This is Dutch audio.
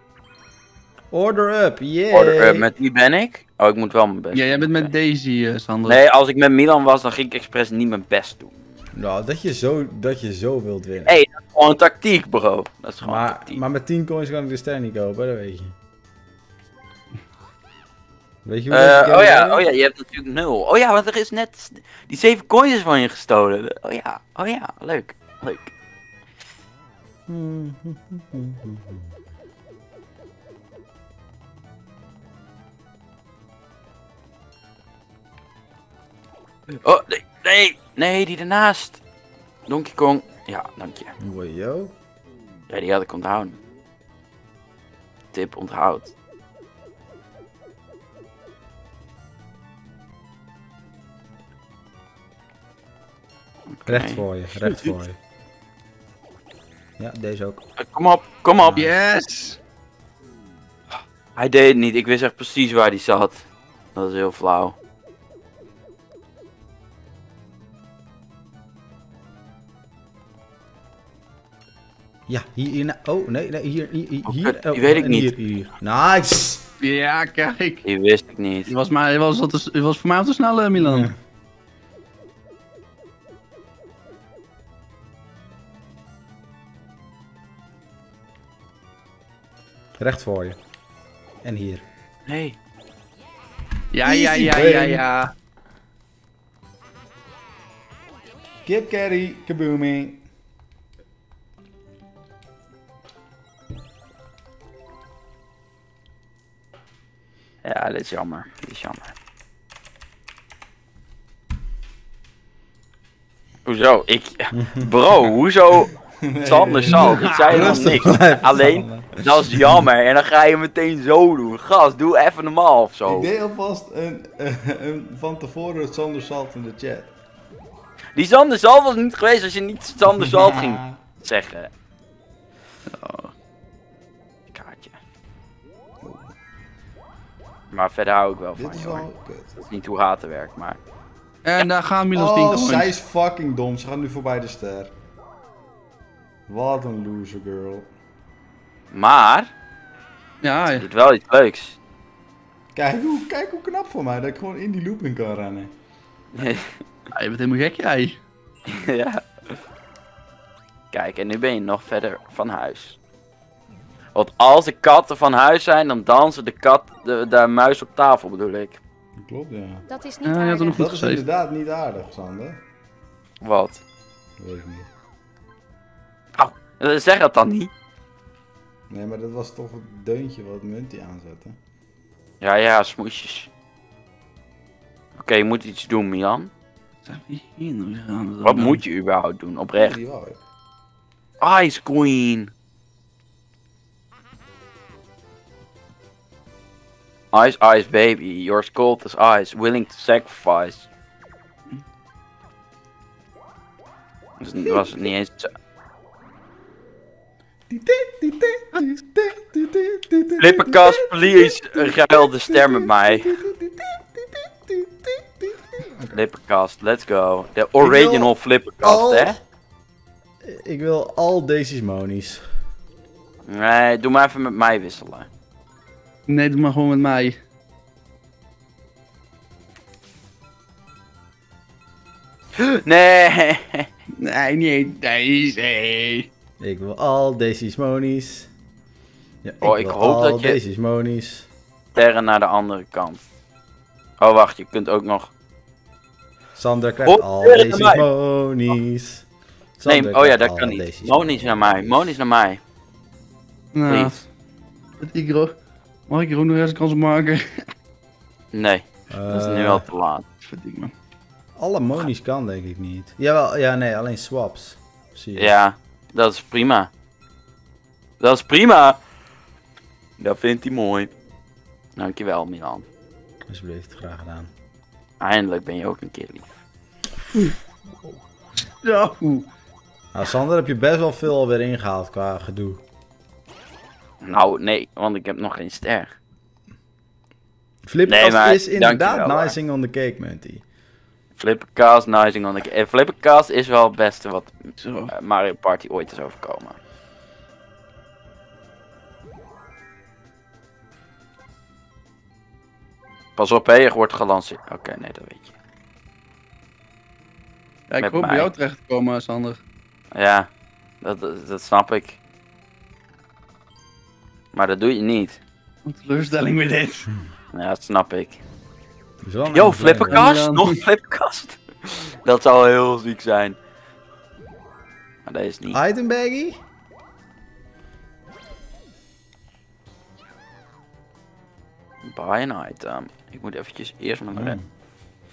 Order up, yeah! Order up, met wie ben ik? Oh, ik moet wel mijn best Ja, jij bent met. Daisy, eh, Sander. Nee, als ik met Milan was, dan ging ik expres niet mijn best doen. Nou, dat je zo, dat je zo wilt winnen. Hé, hey, dat is gewoon tactiek, bro. Dat is gewoon maar, tactiek. maar met 10 coins kan ik de ster niet kopen, dat weet je. Weet je hoe Eh, oh ja, oh ja, je hebt natuurlijk nul. Oh ja, want er is net die 7 coins van je gestolen. Oh ja, oh ja, leuk, leuk. Oh, nee, nee, nee, die ernaast. Donkey Kong. Ja, dank je. Wajo. Ja, die had ik onthouden. Tip onthoud. Recht voor je, recht voor je. Ja, deze ook. Eh, Kom op, kom op. Yes! Hij deed het niet, ik wist echt precies waar hij zat. Dat is heel flauw. Ja, hier, hier, oh nee, nee, hier, hier, hier, Oh, kut, die oh, weet ik niet. Hier, hier. Nice! Ja, kijk. Die wist ik niet. Je was, maar, je was, je was voor mij al te snel, eh, Milan. Ja. Recht voor je. En hier. Nee. Ja, ja, Easy ja, brain. ja, ja. Kip carry, kabooming. Ja, dit is jammer. Dit is jammer. Hoezo? Ik... Bro, hoezo? Sander Salt, ik zei nog niks. Alleen, Sander. dat is jammer. En dan ga je meteen zo doen. Gast, doe even normaal of zo. Ik deed alvast een, een, van tevoren het Sander Salt in de chat. Die Sander Salt was niet geweest als je niet Sander Salt ging zeggen. Oh. Kaartje. Maar verder hou ik wel van Dit is je hoor. wel kut. Het is niet hoe haten werkt, maar... En daar gaan Milan's Oh, 10 coins. zij is fucking dom. Ze gaat nu voorbij de ster. Wat een loser girl. Maar, Ja, het doet wel iets leuks. Kijk hoe, kijk hoe knap voor mij dat ik gewoon in die looping kan rennen. ja, je bent helemaal gek, jij. ja. Kijk, en nu ben je nog verder van huis. Want als de katten van huis zijn, dan dansen de kat, de, de muis op tafel bedoel ik. Klopt, ja. Dat is niet Ja, aardig. Dat is inderdaad niet aardig, Sander. Wat? Weet ik niet. Zeg dat dan niet. Nee, maar dat was toch het deuntje wat Muntie aanzette. Ja, ja, smoesjes. Oké, je moet iets doen, Milan. Wat moet je überhaupt doen, oprecht? Ice Queen. Ice, ice, baby. You're cold as ice. Willing to sacrifice. Dus het was het niet eens. Flipperkast, please. Ruil de ster met mij. Flipperkast, let's go. De original Flipperkast, al- hè? Ik wil al Daisy's monies. Nee, doe maar even met mij wisselen. Nee, doe maar gewoon met mij. Nee. Nee, niet deze. Ik wil al Daisy's monies. Ja, Oh, ik wil hoop al dat je- Daisy's monies. Sterren naar de andere kant. Oh, wacht, je kunt ook nog. Sander krijgt Oh, al mij. monies. Nee, oh ja, dat kan niet. Monies naar mij, Monies naar mij. Nou, ik er ook- Mag ik er ook nog eens een kans op maken? Nee, dat is nu Eh, al te laat. Verdik me. Alle monies kan denk ik niet. Jawel, ja nee, alleen swaps. Zie je. Ja, dat is prima. Dat is prima. Dat vindt hij mooi. Dankjewel, Milan. Alsjeblieft, graag gedaan. Eindelijk ben je ook een keer lief. Zo. Nou, Sander heb je best wel veel alweer ingehaald qua gedoe. Nou, nee, want ik heb nog geen ster. Flipkast Nee, maar is inderdaad dankjewel, icing on the cake, Munty. Flippercast, nicing on the... En Flippercast is wel het beste wat Zo. eh, Mario Party ooit is overkomen. Pas op, hè, je wordt gelanceerd. Oké, nee, dat weet je. Ja, ik Met hoop bij jou terecht te komen, Sander. Ja, dat, dat, dat snap ik. Maar dat doe je niet. Wat teleurstelling weer dit. Ja, dat snap ik. Is Yo, flipperkast? Nog een flipperkast? dat zou heel ziek zijn. Maar deze niet. Item baggy? Buy an item. Ik moet eventjes eerst maar naar...